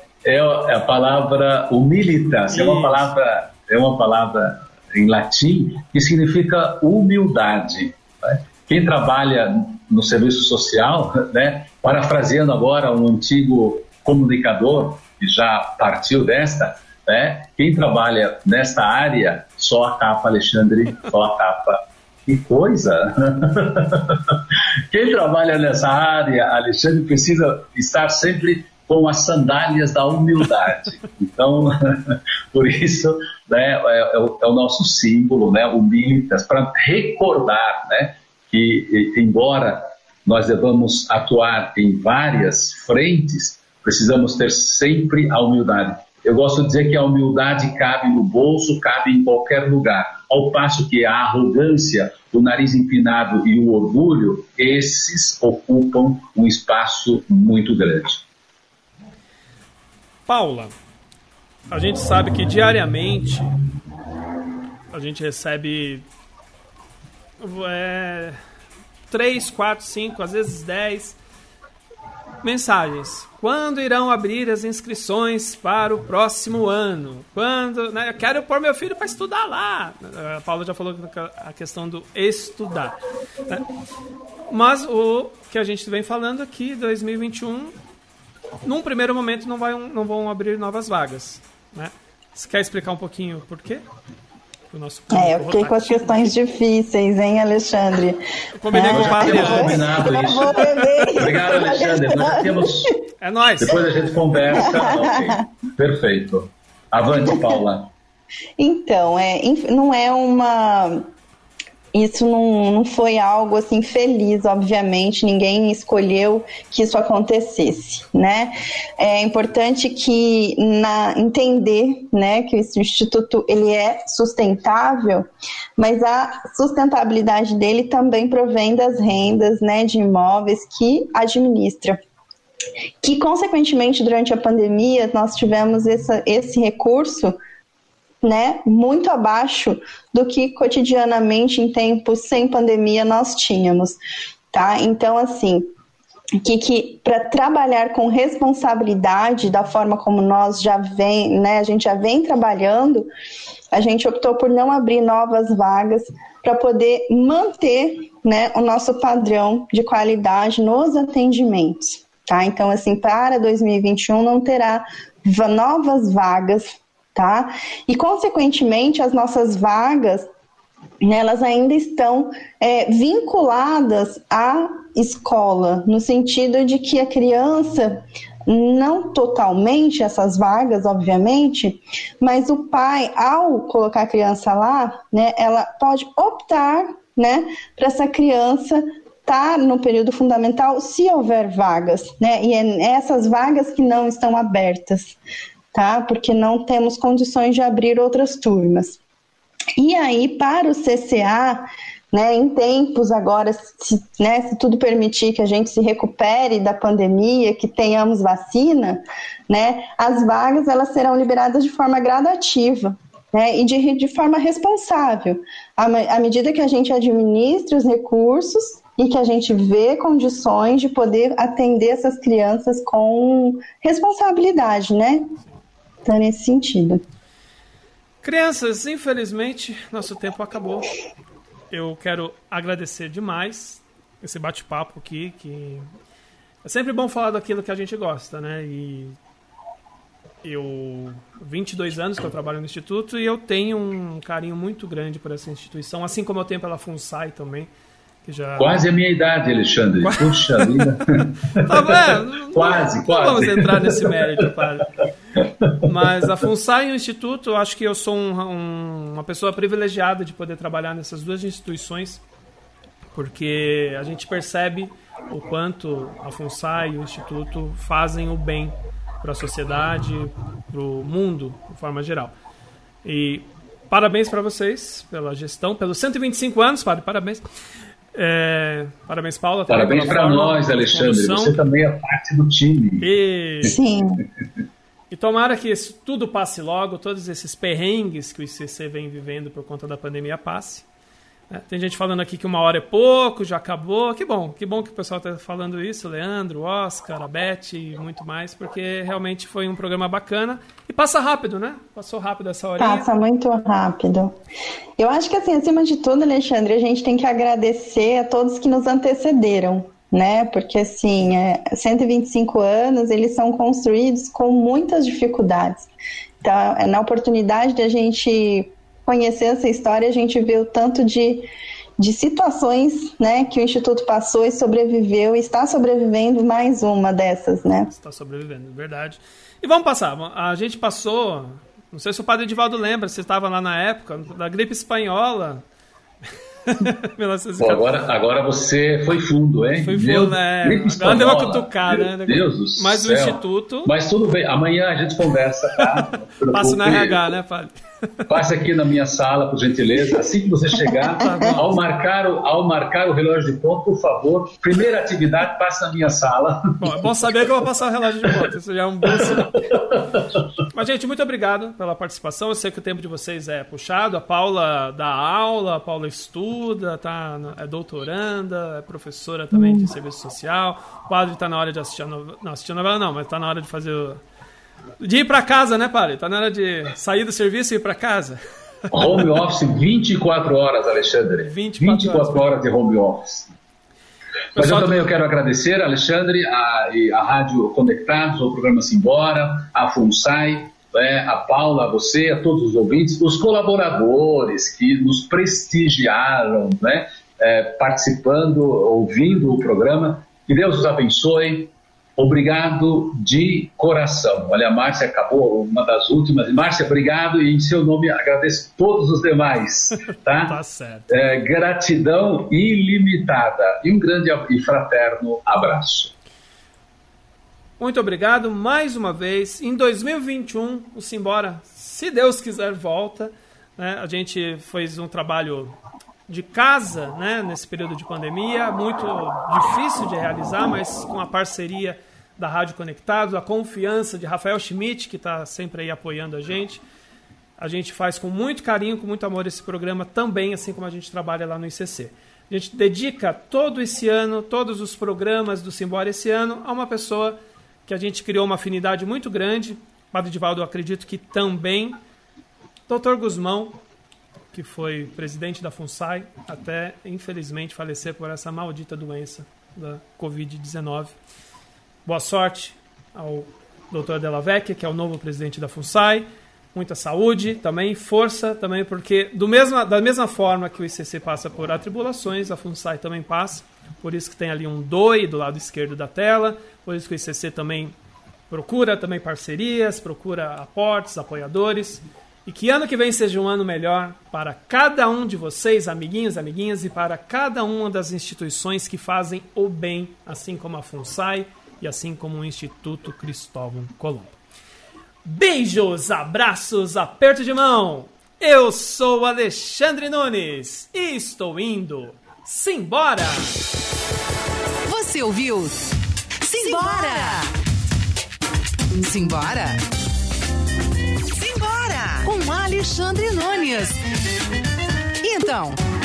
É, é, a palavra humilitas, é uma palavra, é uma palavra em latim que significa humildade. Né? Quem trabalha no serviço social, né, parafraseando agora um antigo comunicador que já partiu desta, né, quem trabalha nesta área, só a capa, Alexandre, só a capa. Que coisa! Quem trabalha nessa área, Alexandre, precisa estar sempre com as sandálias da humildade. Então, por isso, né, é, é, o, é, o, nosso símbolo, né, humildes, para recordar né, que, embora nós devamos atuar em várias frentes, precisamos ter sempre a humildade. Eu gosto de dizer que a humildade cabe no bolso, cabe em qualquer lugar. Ao passo que a arrogância, o nariz empinado e o orgulho, esses ocupam um espaço muito grande. Paula, a gente sabe que diariamente a gente recebe é, 3, 4, 5, às vezes 10 mensagens. Quando irão abrir as inscrições para o próximo ano? Quando. Né, eu quero pôr meu filho para estudar lá. A Paula já falou a questão do estudar. Né? Mas o que a gente vem falando aqui, 2021, num primeiro momento não, vai, não vão abrir novas vagas. Né? Você quer explicar um pouquinho por quê? O nosso é, eu fiquei com as questões difíceis, hein, Alexandre? Eu combinei é, com o padre combinado isso. Obrigado, Alexandre. Nós temos... É nóis. Depois a gente conversa. okay. Perfeito. Avante, Paula. Então, é, não é uma isso não, não foi algo assim feliz, obviamente, ninguém escolheu que isso acontecesse, né? É importante que na, entender, né, que esse instituto ele é sustentável, mas a sustentabilidade dele também provém das rendas, né, de imóveis que administra que consequentemente durante a pandemia nós tivemos essa, esse recurso né, muito abaixo do que cotidianamente em tempos sem pandemia nós tínhamos, tá? Então, assim, que, que para trabalhar com responsabilidade da forma como nós já vem, né, a gente já vem trabalhando, a gente optou por não abrir novas vagas para poder manter, né, o nosso padrão de qualidade nos atendimentos, tá? Então, assim, para 2021 não terá novas vagas tá? E, consequentemente, as nossas vagas, né, elas ainda estão é, vinculadas à escola, no sentido de que a criança não totalmente essas vagas, obviamente, mas o pai, ao colocar a criança lá, né, ela pode optar, né, para essa criança estar tá no período fundamental se houver vagas, né, e é essas vagas que não estão abertas, tá? Porque não temos condições de abrir outras turmas. E aí, para o CCA, né, em tempos agora, se, né, se tudo permitir que a gente se recupere da pandemia, que tenhamos vacina, né, as vagas elas serão liberadas de forma gradativa. Né, e de, de forma responsável, à, à medida que a gente administra os recursos e que a gente vê condições de poder atender essas crianças com responsabilidade, né? Tá nesse sentido. Crianças, infelizmente, nosso tempo acabou. Eu quero agradecer demais esse bate-papo aqui, que é sempre bom falar daquilo que a gente gosta, né? E eu 22 anos que eu trabalho no instituto e eu tenho um carinho muito grande por essa instituição, assim como eu tenho pela FUNSAI também. Já... Quase a minha idade, Alexandre. Quase... Puxa vida. tá vendo? quase, não, quase. Não vamos entrar nesse mérito, padre. Mas a FUNSAI e o Instituto, eu acho que eu sou um, um, uma pessoa privilegiada de poder trabalhar nessas duas instituições, porque a gente percebe o quanto a FUNSAI e o Instituto fazem o bem para a sociedade, para o mundo, de forma geral. E parabéns para vocês pela gestão, pelos 125 anos, padre, parabéns. É, parabéns, Paula. Parabéns para nós, Alexandre. Você também é parte do time. E... Sim. E tomara que isso tudo passe logo, todos esses perrengues que o ICC vem vivendo por conta da pandemia passe. É, tem gente falando aqui que uma hora é pouco, já acabou. Que bom, que bom que o pessoal está falando isso, Leandro, Oscar, a Beth e muito mais, porque realmente foi um programa bacana. E passa rápido, né? Passou rápido essa hora. Passa muito rápido. Eu acho que, assim, acima de tudo, Alexandre, a gente tem que agradecer a todos que nos antecederam, né? Porque, assim, é, 125 anos, eles são construídos com muitas dificuldades. Então, é na oportunidade de a gente conhecer essa história, a gente vê o tanto de, de situações né, que o Instituto passou e sobreviveu, e está sobrevivendo mais uma dessas, né? Está sobrevivendo, verdade. E vamos passar. A gente passou, não sei se o padre Edivaldo lembra, você estava lá na época, da gripe espanhola. Pô, agora, agora você foi fundo, hein? Foi fundo, né? Agora deu uma cutucada, né? Deus do Mas céu. o Instituto. Mas tudo bem, amanhã a gente conversa, tá? Passa na RH, né, Padre? Passe aqui na minha sala, por gentileza. Assim que você chegar, tá ao, marcar o, ao marcar o relógio de ponto, por favor, primeira atividade, passe na minha sala. Bom, é bom saber que eu vou passar o relógio de ponto. Isso já é um bom sinal. Mas, gente, muito obrigado pela participação. Eu sei que o tempo de vocês é puxado. A Paula dá aula, a Paula estuda, tá, é doutoranda, é professora também de serviço social. O padre está na hora de assistir a novela. Não, assistir a novela não, mas está na hora de fazer o de ir para casa, né, Padre? Tá na hora de sair do serviço e ir para casa. Home office 24 horas, Alexandre. 24, 24 horas. de home office. Mas eu também eu quero agradecer, Alexandre, a, a Rádio Conectados, o programa Simbora, a FUNSAI, é, a Paula, a você, a todos os ouvintes, os colaboradores que nos prestigiaram, né, é, participando, ouvindo o programa. Que Deus os abençoe, Obrigado de coração. Olha, a Márcia acabou uma das últimas. Márcia, obrigado e em seu nome agradeço todos os demais. Tá, tá certo. É, gratidão ilimitada e um grande e fraterno abraço. Muito obrigado mais uma vez. Em 2021, o Simbora, se Deus quiser, volta. Né? A gente fez um trabalho de casa, né, nesse período de pandemia, muito difícil de realizar, mas com a parceria da Rádio Conectados, a confiança de Rafael Schmidt, que está sempre aí apoiando a gente. A gente faz com muito carinho, com muito amor esse programa também, assim como a gente trabalha lá no ICC. A gente dedica todo esse ano, todos os programas do Simbora esse ano, a uma pessoa que a gente criou uma afinidade muito grande. Padre Divaldo, eu acredito que também. Doutor Guzmão, que foi presidente da FUNSAI, até infelizmente falecer por essa maldita doença da Covid-19. Boa sorte ao Dr. Della Vecchia, que é o novo presidente da FUNSAI. Muita saúde também, força também, porque do mesma, da mesma forma que o ICC passa por atribulações, a FUNSAI também passa. Por isso que tem ali um DOI do lado esquerdo da tela, por isso que o ICC também procura também parcerias, procura aportes, apoiadores. E que ano que vem seja um ano melhor para cada um de vocês, amiguinhos, amiguinhas, e para cada uma das instituições que fazem o bem, assim como a FUNSAI e assim como o Instituto Cristóvão Colombo. Beijos, abraços, aperto de mão. Eu sou Alexandre Nunes e estou indo. Simbora! Você ouviu? Simbora! Simbora! com Alexandre Nunes. Então,